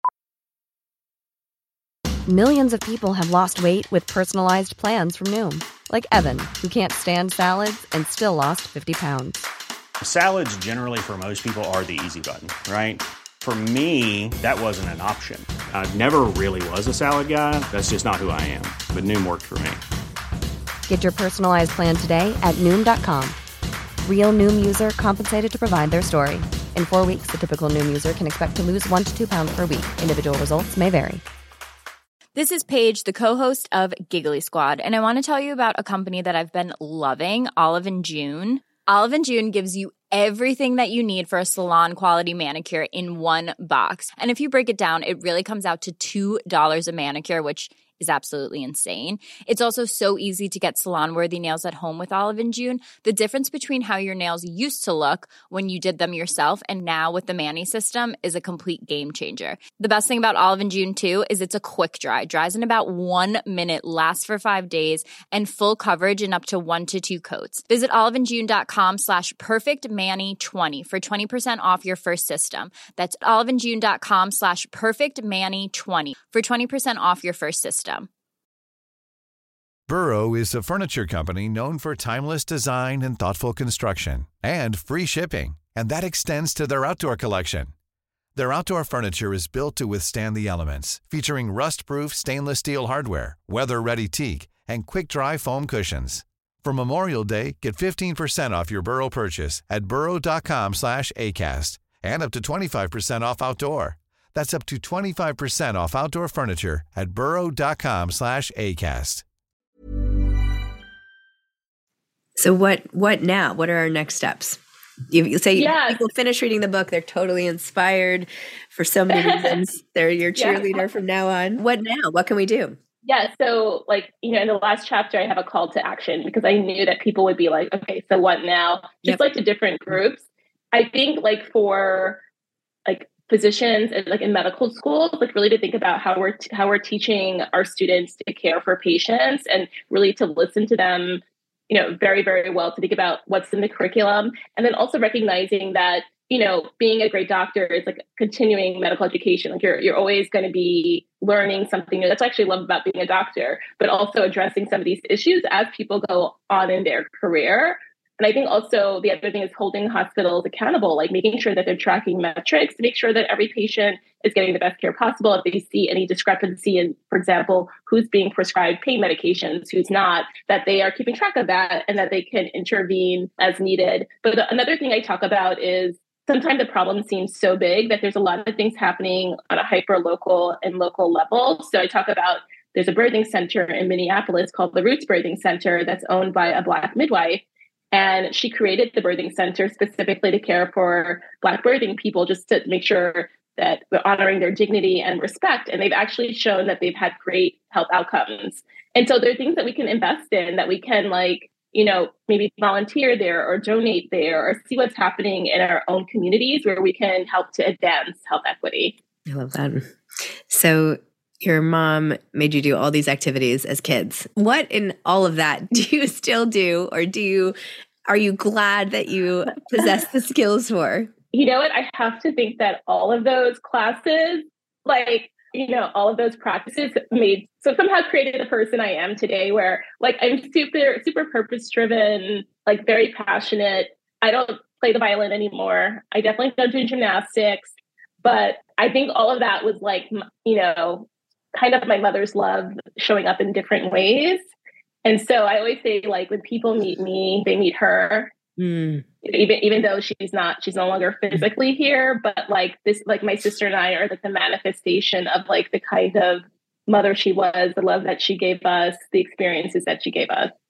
Millions of people have lost weight with personalized plans from Noom, like Evan, who can't stand salads and still lost 50 pounds. Salads, generally, for most people, are the easy button, right? For me, that wasn't an option. I never really was a salad guy. That's just not who I am. But Noom worked for me. Get your personalized plan today at Noom.com. Real Noom user compensated to provide their story. In four weeks, the typical Noom user can expect to lose one to two pounds per week. Individual results may vary. This is Paige, the co-host of Giggly Squad, and I want to tell you about a company that I've been loving, Olive and June. Olive and June gives you everything that you need for a salon quality manicure in one box. And if you break it down, it really comes out to $2 a manicure, which is absolutely insane. It's also so easy to get salon worthy nails at home with Olive and June. The difference between how your nails used to look when you did them yourself and now with the Mani system is a complete game changer. The best thing about Olive and June too is it's a quick dry, dries in about one minute, lasts for five days, and full coverage in up to one to two coats. Visit oliveandjune.com slash perfect Mani 20 for 20% off your first system. That's oliveandjune.com slash perfect Mani 20 for 20% off your first system. Burrow is a furniture company known for timeless design and thoughtful construction and free shipping, and that extends to their outdoor collection. Their outdoor furniture is built to withstand the elements, featuring rust-proof stainless steel hardware, weather-ready teak, and quick-dry foam cushions. For Memorial Day, get 15% off your Burrow purchase at burrow.com slash ACAST and up to 25% off outdoor. That's up to 25% off outdoor furniture at burrow.com slash ACAST. So what what now? What are our next steps? You, you say Yeah. people finish reading the book, they're totally inspired for so many reasons. they're your Yeah. cheerleader from now on. What now? What can we do? Yeah. So, like, you know, in the last chapter, I have a call to action because I knew that people would be like, okay, so what now? Yep. Just like to different groups. I think, like, for like physicians and like in medical schools, like really to think about how we're t- how we're teaching our students to care for patients and really to listen to them, you know, very very well. To think about what's in the curriculum, and then also recognizing that you know, being a great doctor is like continuing medical education. Like you're you're always going to be learning something new. That's actually love about being a doctor, but also addressing some of these issues as people go on in their career. And I think also the other thing is holding hospitals accountable, like making sure that they're tracking metrics to make sure that every patient is getting the best care possible. If they see any discrepancy in, for example, who's being prescribed pain medications, who's not, that they are keeping track of that and that they can intervene as needed. But the, another thing I talk about is sometimes the problem seems so big that there's a lot of things happening on a hyper local and local level. So I talk about there's a birthing center in Minneapolis called the Roots Birthing Center that's owned by a Black midwife. And she created the birthing center specifically to care for Black birthing people, just to make sure that we're honoring their dignity and respect. And they've actually shown that they've had great health outcomes. And so there are things that we can invest in that we can like you know, maybe volunteer there or donate there or see what's happening in our own communities where we can help to advance health equity. I love that. So your mom made you do all these activities as kids. What in all of that do you still do or do you are you glad that you possess the skills for? You know what? I have to think that all of those classes, like, you know, all of those practices made so somehow created the person I am today where like I'm super, super purpose driven, like very passionate. I don't play the violin anymore. I definitely don't do gymnastics, but I think all of that was like, you know, kind of my mother's love showing up in different ways. And so I always say, like, when people meet me, they meet her. Mm. Even even though she's not, she's no longer physically here, but like this, like my sister and I are like the manifestation of like the kind of mother she was, the love that she gave us, the experiences that she gave us.